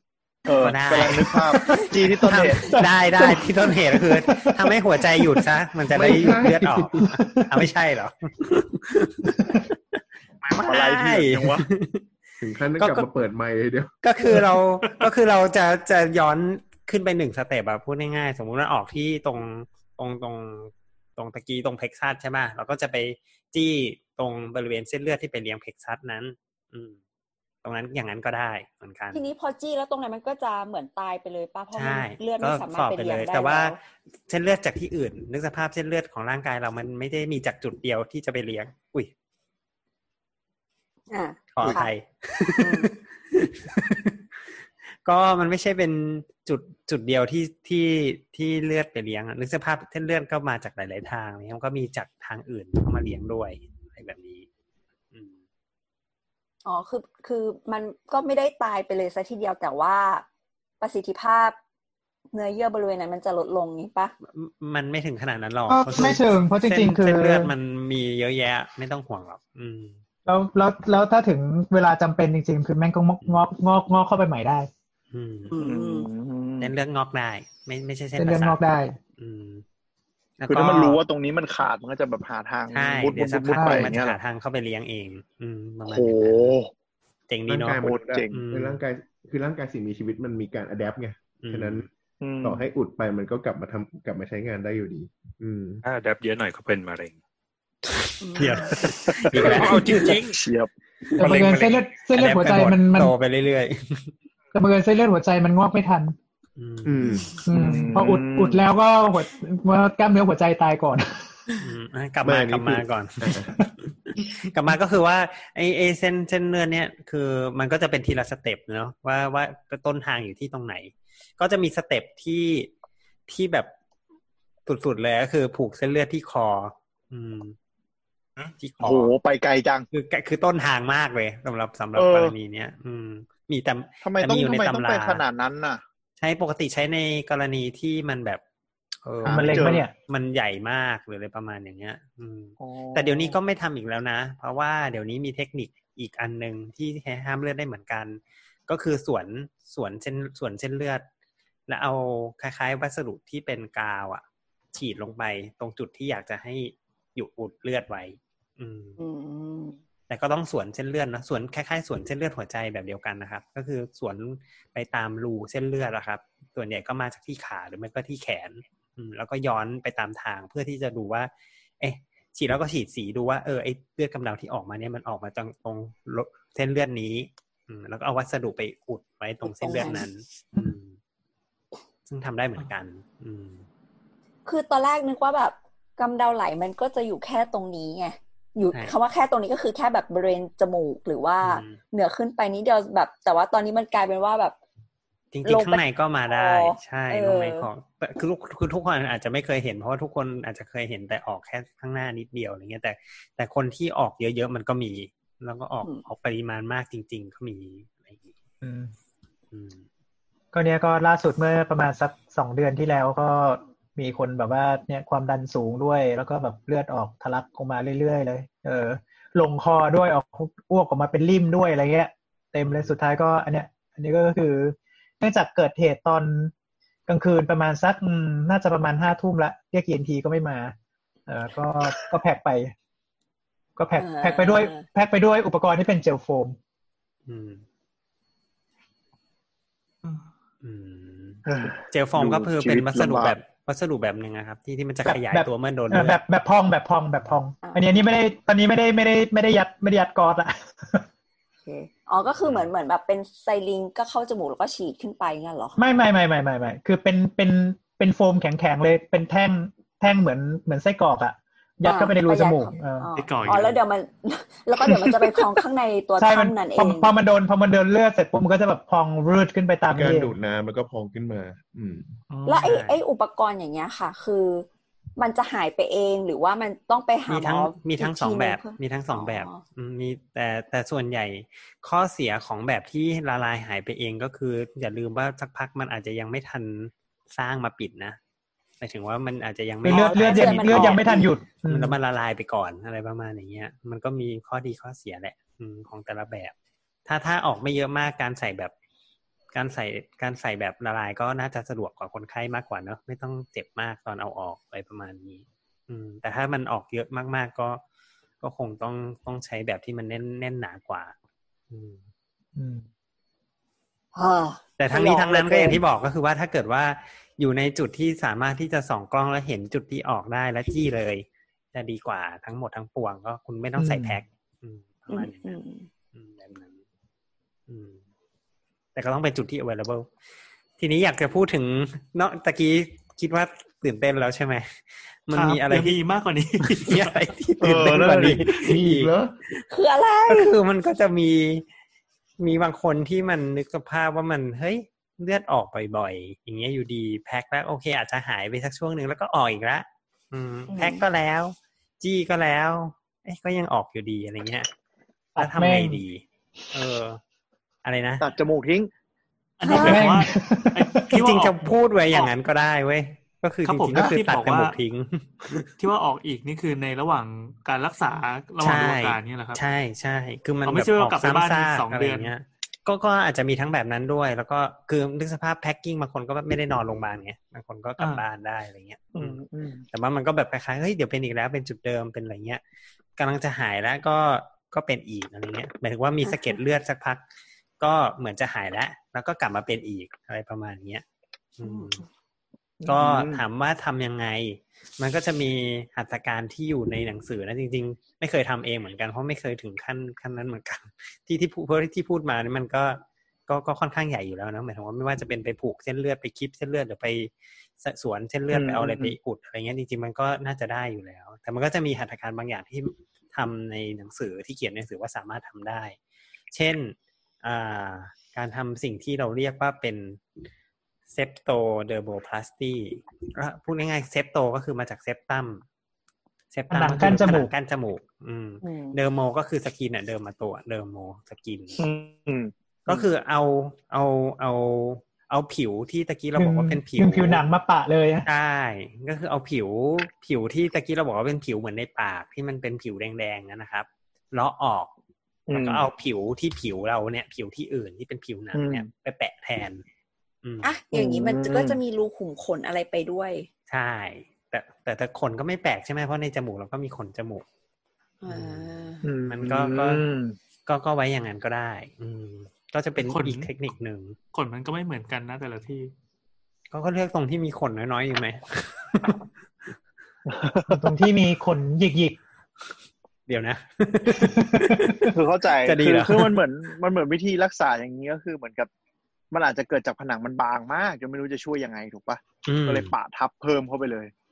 เออ ก็ได้ กำลังนึกภาพจี้ที่ต้นเหตุ ได้ได้ที่ต้นเหตุคือทำให้หัวใจหยุดซะ มันจะได้หยุดเลือดออกอ่ะไม่ใช่เหรอ อะไรเถื่อนจังวะ ถึงขั้นต้อง ก็ กลัก็บมาเปิดไมค์เลยเดี๋ยว ก็คือเราก็คือเราจะจะย้อนขึ้นไปหนึ่งสเต็ปอะพูดง่ายๆ สมมุติว่าออกที่ตรงตรงตรงตรงตะกี้ตรงเพกซัสใช่ไหมเราก็จะไปจี้ตรงบริเวณเส้นเลือดที่ไปเลี้ยงเพกซัสนั้น อืม ตรงนั้นอย่างนั้นก็ได้เหมือนกัน ทีนี้พอจี้แล้วตรงนั้นมันก็จะเหมือนตายไปเลยป่ะเพราะมัน ใช่ เลือดไม่สามารถไปเลี้ยงได้ แต่ว่า แล้ว เส้นเลือดจากที่อื่น นึกสภาพเส้นเลือดของร่างกายเรามันไม่ได้มีจากจุดเดียวที่จะไปเลี้ยง อุ้ย อ่ะ ขออ ค่ะ ภัย อืม ก็มันไม่ใช่เป็นจุดจุดเดียวที่ที่ที่เลือดไปเลี้ยงอะนึกสภาพเส้นเลือดก็มาจากหลาย ๆ ทางเนี่ยมันก็มีจากทางอื่นเข้ามาเลี้ยงด้วยอะไรแบบนี้ อืม อ๋อคือคือมันก็ไม่ได้ตายไปเลยซะทีเดียวแต่ว่าประสิทธิภาพ เนื้อเยื่อบริเวณนั้นมันจะลดลงนี่ปะ มมันไม่ถึงขนาดนั้นหรอก ก็ พาะคือ ไม่เชิงเพราะจริงๆ ส้นเส้น คือ เลือดมันมีเยอะแยะ ไม่ต้องห่วงหรอกอืม แล้วแล้วแล้วถ้าถึงเวลาจำเป็นจริง ๆ คือแม่งก็งอกงอกงอกงอกเข้าไปใหม่ได้ อืม อืม เส้นเลือดงอกได้ ไม่ไม่ใช่เส้น เป็ปนระ เรื่อง สาท งอกได้ อืมแล้ว คือ ก็ ถ้ามันรู้ว่าตรงนี้มันขาดมันก็จะแบบหาทาง ใช่ มุด เดี๋ มุ ยวดมุ สัก ด พักมุดไป มั อน ย่าง จะ เงี้ยเหร หา อ ทางเข้าไปเลี้ยงเอง อืมประมาณ โอ้ นั้ โห นนะเจ๋งดี ร่าง เนาะ กาย โค มัน ตรเจ๋ง อืม ร่างกายคือร่างกายสิ่งมีชีวิตมันมีการอัดแอปไง อืม ฉะนั้น อืม ต่อให้อุดไปมันก็กลับมาทำกลับมาใช้งานได้อยู่ดี อืม ถ้าดับเยอะหน่อยก็เป็นมะเร็ง เดี๋ยวอีกแล้ว เอาจริง เฉียบ แต่บังเอิญเส้นเลือดเส้นเลือดหัวใจมันมัน โตไปเรื่อย แต่บังเอิญเส้นเลือดหัวใจมันงอกไม่ทัน ๆอืม อืม อืม อืม พออุดอุดแล้วก็หัวว่ากล้ามเนื้อหัวใจตายก่อน อืมอ่ะกลับ ไม่ มา อัน ก นี้ ลับมา คือ ก่อน กลับมาก็คือว่าไอไอเส้นเส้นเลือดเนี่ยคือมันก็จะเป็นทีละสเต็ปเนาะว่าว่าต้นทางอยู่ที่ตรงไหน ก็จะมีสเต็ปที่ที่แบบสุดๆเลยก็คือ ผูกเส้นเลือดที่คอ อืม ที่ค โอ้ อ โหไปไกลจัง คือคือต้นทางมากเลยสำหรับสำหรับ เออ กรณีเนี้ย อืม มีแต่ ทำไม แต่ ต้อง มีอยู่ ทำ ใน ไมต้อง ตำรา ไปขนาดนั้นน่ะ ใช้ปกติใช้ในกรณีที่มันแบบ เออ หา มั ไ นเล็กปะเนี่ย มันใหญ่มากหรืออะไรประมาณอย่างเงี้ย อืม อ๋อ แต่เดี๋ยวนี้ก็ไม่ทำอีกแล้วนะ เพราะว่าเดี๋ยวนี้มีเทคนิคอีกอันหนึ่งที่ห้ามเลือดได้เหมือนกัน ก็คือสวนสวนเส้นสวนเส้นเลือด แล้วเอาคล้ายๆ วัสดุที่เป็นกาวอะฉีดลงไปตรงจุดที่อยากจะให้หยุดอุดเลือดไว้ อืม อืม แต่ก็ต้องสวนเส้นเลือดนะสวนคล้ายๆสวนเส้นเลือดหัวใจแบบเดียวกันนะครับ ก็คือสวนไปตามรูเส้นเลือดนะครับ ส่วนใหญ่ก็มาจากที่ขาหรือไม่ก็ที่แขนอืมแล้วก็ย้อนไปตามทางเพื่อที่จะดูว่า เอ๊ะฉีดแล้วก็ฉีดสีดูว่าเออไอเลือดกำเดาที่ออกมาเนี่ยมันออกมาตรงตรงเส้นเลือดนี้ อืมแล้วก็เอาวัสดุไปอุดไว้ตรงเส้นเลือดนั้น อืม ซึ่งทำได้เหมือนกัน อืม คือตอนแรกนึกว่าแบบกำเดาไหลมันก็จะอยู่แค่ตรงนี้ไงอยู่ ใช่ คำว่าแค่ตรงนี้ก็คือแค่แบบบริเวณจมูกหรือว่า อืม เหนือขึ้นไปนิดเดียวแบบ แต่ว่าตอนนี้มันกลายเป็นว่าแบบ จริ ล ง งไปๆข้างในก็มาได้ คอ ใช่ เออ ข้างในของคือคือทุกคนอาจจะไม่เคยเห็นเพราะว่าทุกคนอาจจะเคยเห็นแต่ออกแค่ข้างหน้านิดเดียวอะไรเงี้ยแต่ แต่คนที่ออกเยอะๆมันก็มี แล้วก็ออกออกปริมาณมากจริง ๆ ก็มีอะไรอย่างงี้ อืม อืม ก็เนี้ยก็ล่าสุดเมื่อประมาณสักสองเดือนที่แล้วก็มีคนแบบว่าเนี่ยความดันสูงด้วย แล้วก็แบบเลือดออกทะลักออกมาเรื่อยๆเลย เออ ลงคอด้วยออกอ้วกออกมาเป็นริ่มด้วยอะไรเงี้ย เต็มเลยสุดท้ายก็ อันเนี้ย อันนี้ก็คือ เนื่องจากเกิดเหตุตอนกลางคืนประมาณสักอืมน่าจะประมาณห้าทุ่มละเรียกเอ็นทีก็ไม่มา เออก็ก็แพ็กไป ก็แพ็กแพ็กไปด้วย แพ็กไปด้วยอุปกรณ์ที่เป็นเจลโฟม อืม อืม เออ เจลฟองก็คือ ดูชีวิต เป็นวัสดุ ลำบาก แบบวัสดุแบบหนึ่งนะครับ ที่ที่มันจะขยายตัวเมื่อโดน เอ เลื อ อ แบ ด บแบบพองแบบพองแบบพอง อันนี้อันนี้ไม่ได้ตอนนี้ไม่ได้ไม่ได้ไม่ได้ยัดไม่ได้ยัดกอดละ โอเคอ๋อก็คือเหมือนเหมือนแบบเป็นไซลิงก็เข้าจมูกแล้วก็ฉีดขึ้นไปงั้นเหรอ ไม่ไม่ไม่ไม่ไม่ไม่คือเป็นเป็นเป็นโฟมแข็งแข็งๆเลย เป็นแท่งแท่งเหมือนเหมือนไส้กรอกอะยัดเข้าไปในรูจมูกเออ ไส้กรอกอ๋อแล้วเดี๋ยวมัน แล้วก็เดี๋ยวมันจะไปคลองข้างในตัว ใช่ ท่ มั อน น นั่นเอ พอง พอมันโดนพอมันโดนเลือดเสร็จปุ๊บมันก็จะแบบพองรืดขึ้นไปตาม การ เลือ ดู ด ดน้ำมันก็พองขึ้นมา อืม แล้วไอ้ไอ้อุปกรณ์อย่างเงี้ยค่ะ คือ มันจะหายไปเองหรือว่ามันต้องไปหา มี หม ทั้ง อ มีทั้งสองแบบ กทีนึ มี เพื่อ ทั้งสองแบบ อ๋ออื มมีแต่แต่ส่วนใหญ่ข้อเสียของแบบที่ละลายหายไปเองก็คือ อย่าลืมว่าสักพักมันอาจจะยังไม่ทันสร้างมาปิดนะหมายถึงว่ามันอาจจะยังไม่ เลือดเลือดยังเลือดยังไม่ทันหยุดอืม แล้วมันละลายไปก่อนอะไรประมาณอย่างเงี้ย มันก็มีข้อดีข้อเสียแหละ อืมของแต่ละแบบ ถ้าถ้าออกไม่เยอะมากการใส่แบบ การใส่การใส่แบบละลายก็น่าจะสะดวกกว่าคนไข้มากกว่าเนอะไม่ต้องเจ็บมากตอนเอาออกอะไรประมาณนี้ อืม แต่ถ้ามันออกเยอะมากๆก็ ก็คงต้องต้องใช้แบบที่มันแน่นแน่นหนากว่า อืม อ่า แต่ทั้งนี้ทั้งนั้หลนอกเหลือเกิก็น อย่างที่บอกก็คือว่าถ้าเกิดว่าอยู่ในจุดที่สามารถที่จะส่องกล้องแล้วเห็นจุดที่ออกได้และจี้เลย จะดีกว่าทั้งหมดทั้งปวงก็คุณไม่ต้องใส่แพ็คอืมประมาณอย่างนั้นอืมแบบนั้น อืม แต่ก็ต้องเป็นจุดที่ available ทีนี้อยากจะพูดถึงเนาะตะกี้คิดว่าตื่นเต้นแล้วใช่ไหมมันมีอะไรที่ มากกว่านี้ มีอะไรที่ตื่นเต้นกว่านี้มีอีกเหรอ คืออะไร ก็คือมันก็จะมีมีบางคนที่มันนึกสภาพว่ามันเฮ้ยเลือดออกบ่อยๆอย่างเงี้ยอยู่ดีแพ็คแล้วโอเค อาจจะหายไปสักช่วงหนึ่งแล้วก็ออกอีกละอืม อืม แพ็คก็แล้ว จี้ก็แล้วเอ้ยก็ยังออกอยู่ดีอะไรเงี้ยแล้วทำไงดี เออ อะไรนะ ตัดจมูกทิ้ง อันนี้แบบว่า จริงๆจะพูดไว้อย่างนั้นก็ได้เว้ยก็คือ ครั จ บผม ริงๆก็คือ ที่ ตัด บอก จ ว่า มูกทิ้ง ที่ว่าออกอีกนี่คือในระหว่างการรักษาระหว่างดูอาการเนี่ยแหละครับ ใช่ใช่คือมัน อ๋อไม่ แบบ ใช่ว่า ออก กลับไปบ้าน ซ้ำซาก สอง อะไร เดือน เงี้ยก็ก็อาจจะมีทั้งแบบนั้นด้วย แล้วก็คือนึกสภาพแพ็คกิ้งบางคนก็ไม่ได้นอนโรงพยาบาลไงบางคนก็กลับบ้านได้อะไรเงี้ยอืม แต่ว่ามันก็แบบคล้ายๆเฮ้ยเดี๋ยวเป็นอีกแล้วเป็นจุดเดิมเป็นอะไรเงี้ยกำลังจะหายแล้วก็ก็เป็นอีกอะไรเงี้ยหมายถึงว่ามีสะเก็ดเลือดสักพัก ก็เหมือนจะหายแล้ว แล้วก็กลับมาเป็นอีกอะไรประมาณเนี้ยอืมก็ถามว่าทำยังไง มันก็จะมีหัตถการที่อยู่ในหนังสือนะจริง ๆ ไม่เคยทำเองเหมือนกันเพราะไม่เคยถึงขั้นขั้นนั้นเหมือนกัน ที่ที่พูดเพราะที่พูดมานี่มันก็ก็ก็ค่อนข้างใหญ่อยู่แล้วนะหมายถึงว่าไม่ว่าจะเป็นไปผูกเส้นเลือดไปคลิปเส้นเลือดหรือไปสวนเส้นเลือด อืม ไปเอาอะไร อืม ไปอุดอะไรเงี้ยจริงๆมันก็น่าจะได้อยู่แล้ว แต่มันก็จะมีหัตถการบางอย่างที่ทำในหนังสือที่เขียนในหนังสือว่าสามารถทำได้ เช่นอ่าการทำสิ่งที่เราเรียกว่าเป็นเซปโตเดอร์โบพลาสตีพูดง่ายๆเซปโตก็คือมาจากเซปตัมเซปตัม ผนังกั้นจมูก ผงกั้นจมูก อืม เดอร์โมก็คือสกินอะเดอร์มาตัวเดอร์โมสกิน ก็คือเอาเอาเอาเอาผิวที่ตะกี้เราบอกว่าเป็นผิว ดึงผิวหนังมาปะเลยอะ ใช่ก็คือเอาผิวผิวที่ตะกี้เราบอกว่าเป็นผิวเหมือนในปากที่มันเป็นผิวแดงๆนะนะครับเลาะออก อืม แล้วก็เอาผิวที่ผิวเราเนี่ย ผิวที่อื่นที่เป็นผิวหนังเนี่ย อืม ไปแปะแทน อืม อ่ะอย่างนี้มันก็จะมีรูขุมขนอะไรไปด้วย ใช่ แต่แต่แต่ขนก็ไม่แปลกใช่ไหมเพราะในจมูกเราก็มีขนจมูก มันก็ก็ก็ก็ไว้อย่างนั้นก็ได้ อืม ก็จะเป็น ขน อีกเทคนิคหนึ่ง ขนมันก็ไม่เหมือนกันนะแต่ละที่ เขาก็เลือกตรงที่มีขนน้อยๆอยู่ไหม ตรงที่มีขนหยิกหยิก เดี๋ยวนะ คือเข้าใจ จะดี คื เหรอ คือมันเหมือนมันเหมือนวิธีรักษาอย่างนี้ก็คือเหมือนกับ มันอาจจะเกิดจากผนังมันบางมากจนไม่รู้จะช่วยยังไงถูกปะ อืม ก็เลยปะทับเพิ่มเข้าไปเลย